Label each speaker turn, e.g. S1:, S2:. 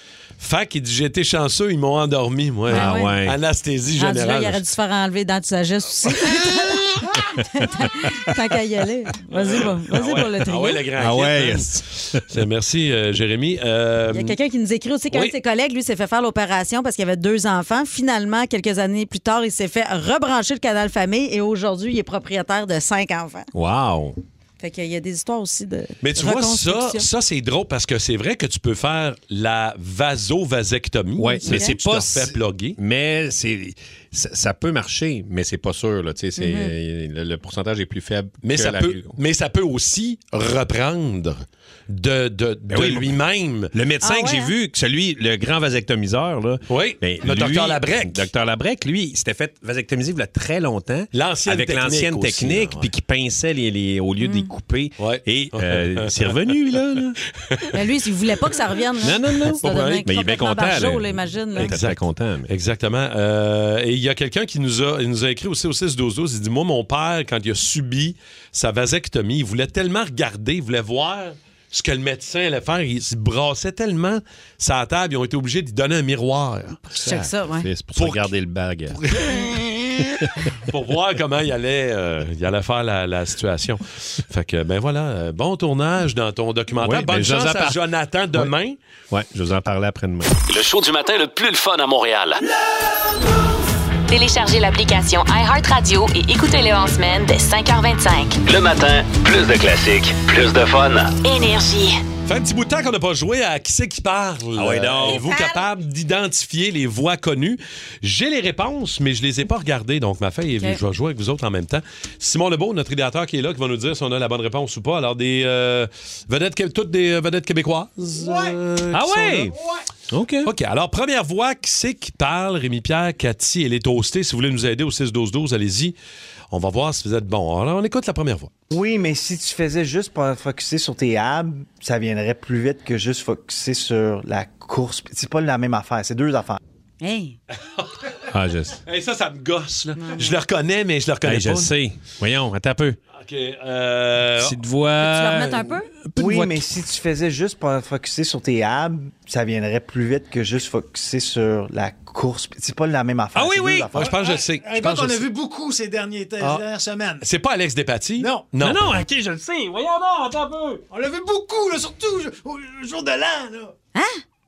S1: Fac, il dit J'étais chanceux, ils m'ont endormi, moi.
S2: Ah ouais.
S1: Anesthésie
S2: Rendu là,
S1: générale.
S2: il aurait dû se faire enlever dans de sagesse aussi. Tant qu'à y aller. Vas-y, va- vas-y
S1: Ah ouais.
S2: pour le trio.
S1: Ah ouais, le grand
S3: Ah ouais,
S1: hit, man. C'est- Merci, euh, Jérémy. Euh,
S2: Il y a quelqu'un qui nous écrit aussi qu'un
S1: Oui.
S2: de ses collègues, lui, s'est fait faire l'opération parce qu'il avait deux enfants. Finalement, quelques années plus tard, il s'est fait rebrancher le canal famille et aujourd'hui, il est propriétaire de cinq enfants.
S3: Wow!
S2: Fait qu'il y a des histoires aussi de.
S1: Mais tu vois, ça,
S2: reconstruction.
S1: ça c'est drôle parce que c'est vrai que tu peux faire la vasovasectomie.
S3: Ouais, mais
S1: Tu
S3: c'est
S1: te
S3: pas.
S1: refais
S3: si- Mais c'est, ça, ça peut marcher, mais c'est pas sûr. Là, tu sais, c'est- le, le pourcentage est plus faible.
S1: Mm-hmm. Mais
S3: que
S1: ça,
S3: la
S1: peut,
S3: pilule.
S1: mais ça peut aussi reprendre de, de, de
S3: Ben oui.
S1: lui-même.
S3: Le médecin
S1: Ah
S3: que
S1: ouais,
S3: j'ai
S1: hein?
S3: vu, que celui, le grand vasectomiseur, là.
S1: Oui. le docteur Labrec.
S3: Docteur Labrec, lui, il s'était fait vasectomiser il y a très longtemps.
S1: L'ancienne
S3: Avec
S1: technique
S3: l'ancienne
S1: aussi,
S3: technique, puis qui pinçait les, les- au lieu de les
S1: Hmm.
S3: couper. Et euh, c'est revenu, là. là.
S2: Mais Ben, lui, il voulait pas que ça revienne. là.
S3: Non, non, non.
S2: Ça doit devenir
S3: Mais il est bien
S2: complètement
S3: content, là.
S2: barjo, là, imagine. là.
S3: Exact. content.
S1: Exactement. Euh, et il y a quelqu'un qui nous a, il nous a écrit aussi au 6-12-12. Il dit Moi, mon père, quand il a subi sa vasectomie, il voulait tellement regarder, il voulait voir ce que le médecin allait faire. Il se brassait tellement sa table, ils ont été obligés d'y donner un miroir.
S2: check ça, ouais.
S3: C'est pour, ça garder le bag.
S1: pour voir comment il allait, euh, il allait faire la, la situation. Fait que, ben voilà, euh, bon tournage dans ton documentaire.
S3: Oui,
S1: Bonne
S3: mais je vous en
S1: chance à
S3: par-
S1: Jonathan demain.
S3: Ouais, je vais vous en parler après-demain.
S4: Le show du matin le plus le fun à Montréal.
S5: Téléchargez l'application iHeartRadio et écoutez-le en semaine dès 5h25.
S4: Le matin, plus de classiques, plus de fun.
S5: Énergie.
S1: Fait un petit bout de temps qu'on n'a pas joué à qui c'est qui parle.
S3: Ah oui, donc.
S1: Êtes-vous capable d'identifier les voix connues? J'ai les réponses, mais je les ai pas regardées, donc ma feuille est venue.
S3: Ok.
S1: Je vais jouer avec vous autres en même temps. Simon Lebeau, notre idéateur qui est là, qui va nous dire si on a la bonne réponse ou pas. Alors, des euh, vedettes, qué- toutes des euh, vedettes québécoises. euh, qui
S3: Ah
S1: sont
S3: ouais?
S1: là. OK. OK. Alors, première voix, qui c'est qui parle? Rémi Pierre, Cathy et les toastés. Si vous voulez nous aider au 6-12-12, allez-y. On va voir si vous êtes bon. Alors, on écoute la première voix.
S6: Oui, mais si tu faisais juste pour focuser sur tes abs, ça viendrait plus vite que juste focuser sur la course. C'est pas la même affaire, c'est deux affaires.
S2: Hey.
S3: Ah, je sais.
S1: Hey, ça, ça me gosse. Là. Je le reconnais, mais je le reconnais
S3: Hey, je
S1: pas.
S3: sais. Voyons, attends un peu.
S1: OK. Euh...
S3: Petite voix.
S1: Peux-tu
S6: la
S1: remettre un peu?
S6: Oui, mais si tu faisais juste pour focuser sur tes abs, ça viendrait plus vite que juste focuser sur la course. C'est pas la même affaire. Ah, c'est deux affaires.
S1: Ah Moi, je pense que je le sais. Je
S7: Un gars
S1: pense
S6: que
S7: qu'on
S6: je
S7: a
S6: sais.
S7: vu beaucoup ces derniers temps,
S1: Ah.
S7: ces dernières semaines.
S1: C'est pas Alex Despatie? Non.
S7: Non, non,
S1: OK, je le sais. Voyons donc, attends un peu.
S7: On l'a vu beaucoup, là, surtout je- au au jour de l'an. là.